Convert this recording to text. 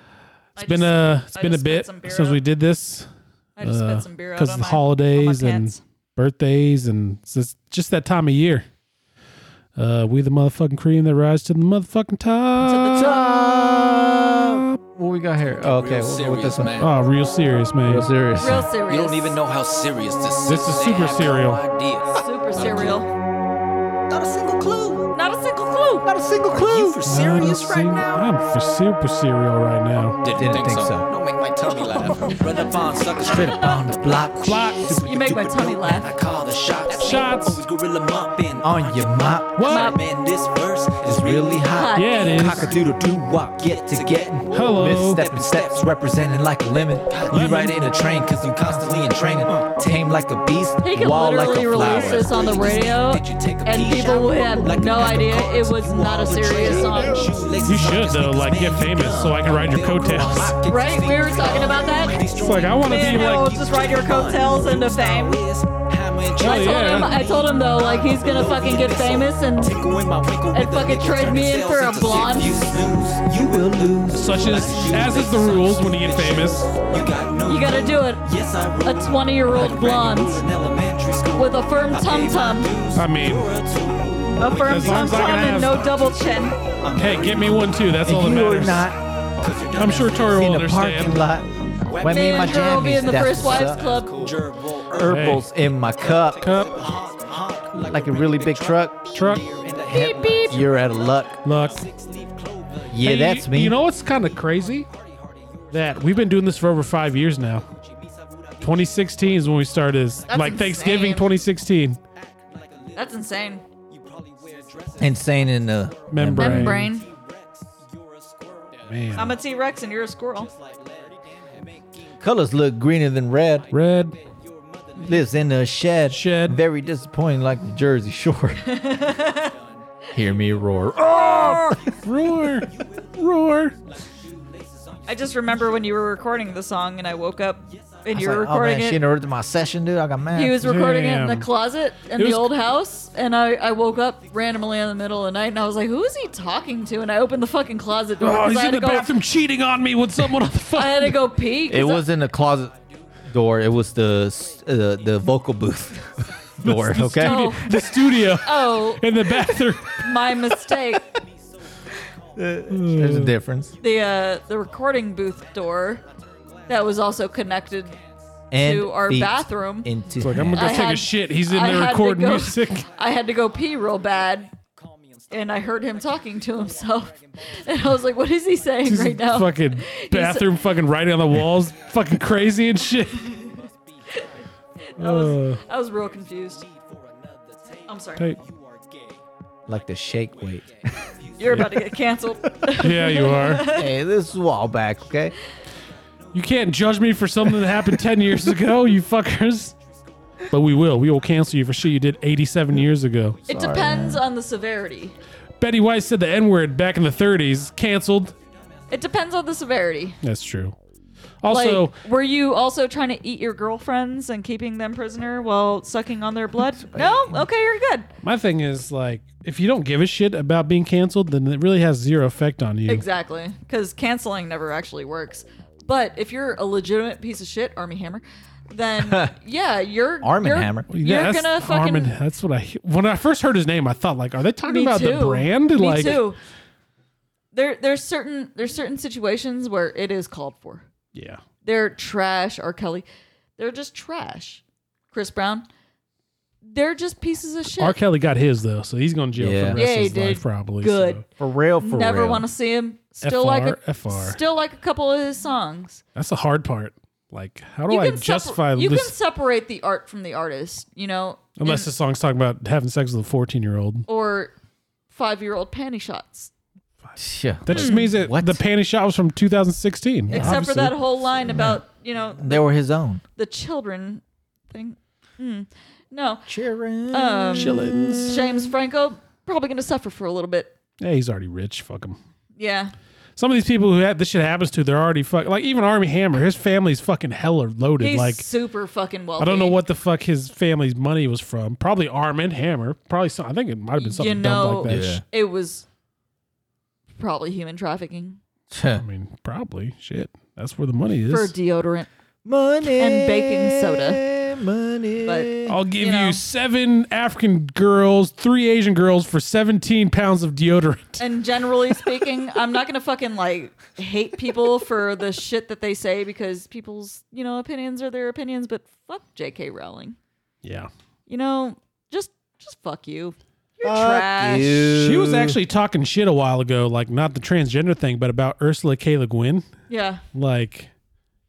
It's It's been a it's I been a just spit bit some beer since out. we did this I just uh, spit some beer out because on of the my- holidays on my and pants. birthdays and it's just, just that time of year. Uh, we the motherfucking cream that rise to the motherfucking top. Top. What we got here? Oh, okay, Real we'll go with serious, this one. man. Oh, real serious, man. Real serious. real serious. You don't even know how serious this is. This is They super have serial. No idea. Super cereal. Not a single clue. Not a single clue. Not a single Are you for serious I'm right se- now? I'm for super serial right now. Didn't, think so. Don't make my tummy laugh. Run up on sucker straight up on the block. Block. You make my tummy And laugh. I call the shots. Shots. Always gorilla mopping. On your mop. What? Man, this verse is really hot. Yeah, it is. Cockadoodle doo wop, get to getting. Hello. Misstepping steps, representing like a lemon. You ride in a train, cause you constantly in training. Tame like a beast, He could wall like literally a release flower. this on the radio, and people would have no idea it was not a serious song. You should though, like get famous so I can ride your coattails. Right? We were talking about that. It's like I want to be Man, I'll like just ride your coattails into fame. I told yeah. him. I told him though, like he's gonna fucking get famous and and fucking trade me in for a blonde. You will lose. such as as is the rules when you get famous. You got no You gotta do it. Yes, I A 20-year-old blonde with a firm tum tum, I mean, a firm As long tum as I can tum, and have- no double chin. hey, get me one too. That's all that And you are matters. not I'm sure Tori in will the parking understand. lot. When me Me and my and Drew will be jammies, in the that's First Wives what's up. Club. Er, Herbals in my cup, Cup, like a really big truck. truck, Beep beep. You're out of luck. luck. Yeah, Hey, that's you, me. You know what's kind of crazy? That we've been doing this for over five years now. 2016 is when we started. This. Like Thanksgiving insane. 2016. That's insane. Insane in uh, the Membrane. Membrane. Man. I'm a T Rex and you're a squirrel. Colors look greener than red. Red. Lives in a shed. Shed. Very disappointing, like the Jersey Shore. Hear me roar. Oh, Roar. Roar. I just remember when you were recording the song and I woke up and you It's were like, oh man, recording she it. interrupted my session, dude. I got mad. He was recording it Damn. in the closet in It the was- old house, and I, I woke up randomly in the middle of the night, and I was like, "Who is he talking to?" And I opened the fucking closet door. Oh, 'cause he's I had in the to go, bathroom cheating on me with someone on the phone. I had to go pee. 'cause it I- was in the closet door. It was the s- uh, the vocal booth door. The okay. studio- the studio oh in the bathroom. my mistake. There's a difference. the uh, the recording booth door that was also connected. And our feet bathroom. Into Like I'm gonna go I take a had- shit. He's in I there had to recording go- music. I had to go pee real bad, and I heard him talking to himself, and I was like, "What is he saying He's right now?" Fucking bathroom, fucking writing on the walls, fucking crazy and shit. I uh, was, I was real confused. I'm sorry. Hey, like the shake weight. You're about to get canceled. yeah, you are. hey, this is a while back. Okay. You can't judge me for something that happened ten years ago, you fuckers. But we will. We will cancel you for shit you did 87 years ago. it depends on the severity. Betty White said the N word back in the 30s. Canceled. It depends on the severity. That's true. Also, like, were you also trying to eat your girlfriends and keeping them prisoner while sucking on their blood? No? Okay, you're good. my thing is like, if you don't give a shit about being canceled, then it really has zero effect on you. Exactly. Because canceling never actually works. But if you're a legitimate piece of shit, Army Hammer, then yeah, you're Arm and you're, Hammer. Yeah, you're that's gonna fucking Armin- that's what I he- when I first heard his name, I thought like, are they talking about the brand? Me like, too. There, there's certain there's certain situations where it is called for. yeah, They're trash. R. Kelly, they're just trash. Chris Brown, they're just pieces of shit. R. Kelly got his though, so he's going to jail Yeah. for the rest Yeah, of he his did. life probably. Good. so. For real. For Never real. want to see him. Still FR, like a FR. still like a couple of his songs. That's the hard part. Like, how do You I can separ- justify you this? can separate the art from the artist, you know, unless the song's talking about having sex with a fourteen-year-old. or five year old panty shots. Yeah. That Hmm. just means that What? the panty shot was from 2016. Mm, Except obviously. for that whole line about you know They were his own. the children thing. Hmm. No, Cheering. um, James Franco probably going to suffer for a little bit. Hey, he's already rich. Fuck him. Yeah, some of these people who had this shit happens to, they're already fuck. Like even Army Hammer, his family's fucking hella loaded. He's like super fucking wealthy. I don't know what the fuck his family's money was from. Probably Arm and Hammer. Probably some, I think it might have been You something know, dumb like that. Yeah. it was. Probably human trafficking I mean, probably shit. That's where the money is. for deodorant. money And baking soda. Money. But- I'll give you, you know. seven African girls, three Asian girls for 17 pounds of deodorant. And generally speaking, I'm not gonna fucking like hate people for the shit that they say because people's you know opinions are their opinions. But fuck J.K. Rowling. Yeah. You know, just just fuck you. You're Fuck trash. you. She was actually talking shit a while ago, like not the transgender thing, but about Ursula K. Le Guin. Yeah. Like,